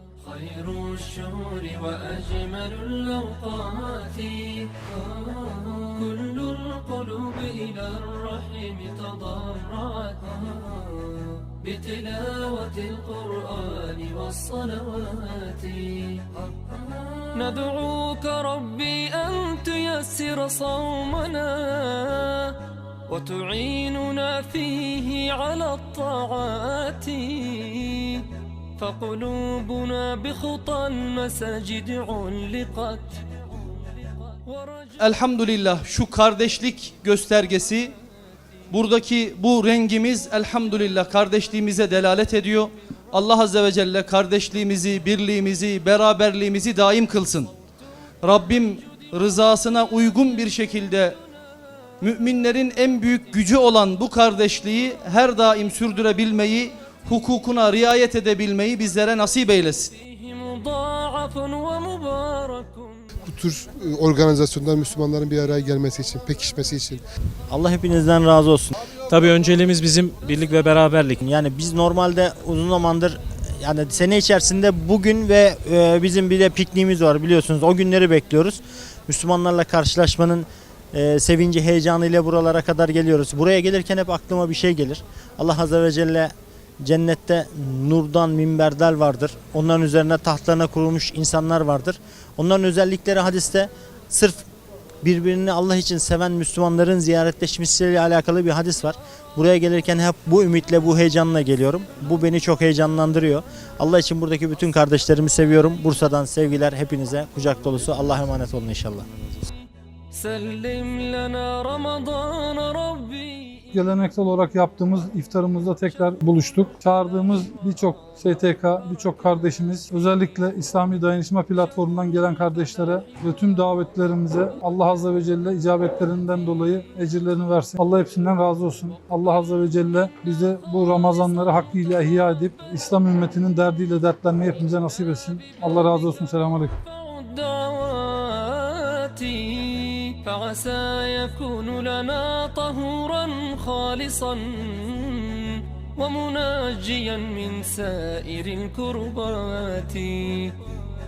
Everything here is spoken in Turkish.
خير الشهور وأجمل الأوقات القلوب إلى الرحم تضرعت بتلاوة القرآن والصلوات. ندعوك ربي أن تيسر صومنا وتعيننا فيه على الطاعات. فقلوبنا بخطى المساجد علقت. Elhamdülillah şu kardeşlik göstergesi buradaki bu rengimiz elhamdülillah kardeşliğimize delalet ediyor. Allah Azze ve Celle kardeşliğimizi, birliğimizi, beraberliğimizi daim kılsın. Rabbim rızasına uygun bir şekilde müminlerin en büyük gücü olan bu kardeşliği her daim sürdürebilmeyi, hukukuna riayet edebilmeyi bizlere nasip eylesin. Tür e, organizasyonlar Müslümanların bir araya gelmesi için, pekişmesi için Allah hepinizden razı olsun. Tabii önceliğimiz bizim birlik ve beraberlik. Yani biz normalde uzun zamandır yani sene içerisinde bugün ve e, bizim bir de pikniğimiz var biliyorsunuz. O günleri bekliyoruz. Müslümanlarla karşılaşmanın e, sevinci, heyecanıyla buralara kadar geliyoruz. Buraya gelirken hep aklıma bir şey gelir. Allah Azze ve Celle cennette nurdan minberler vardır. Onların üzerine tahtlarına kurulmuş insanlar vardır. Onların özellikleri hadiste sırf birbirini Allah için seven Müslümanların ziyaretleşmesiyle alakalı bir hadis var. Buraya gelirken hep bu ümitle, bu heyecanla geliyorum. Bu beni çok heyecanlandırıyor. Allah için buradaki bütün kardeşlerimi seviyorum. Bursa'dan sevgiler hepinize kucak dolusu. Allah'a emanet olun inşallah. Geleneksel olarak yaptığımız iftarımızda tekrar buluştuk. Çağırdığımız birçok STK, birçok kardeşimiz, özellikle İslami Dayanışma Platformu'ndan gelen kardeşlere ve tüm davetlerimize Allah Azze ve Celle icabetlerinden dolayı ecirlerini versin. Allah hepsinden razı olsun. Allah Azze ve Celle bize bu Ramazanları hakkıyla ihya edip İslam ümmetinin derdiyle dertlenmeyi hepimize nasip etsin. Allah razı olsun. Selamun Aleyküm. فعسى يكون لنا طهورا خالصا ومناجيا من سائر الكربات.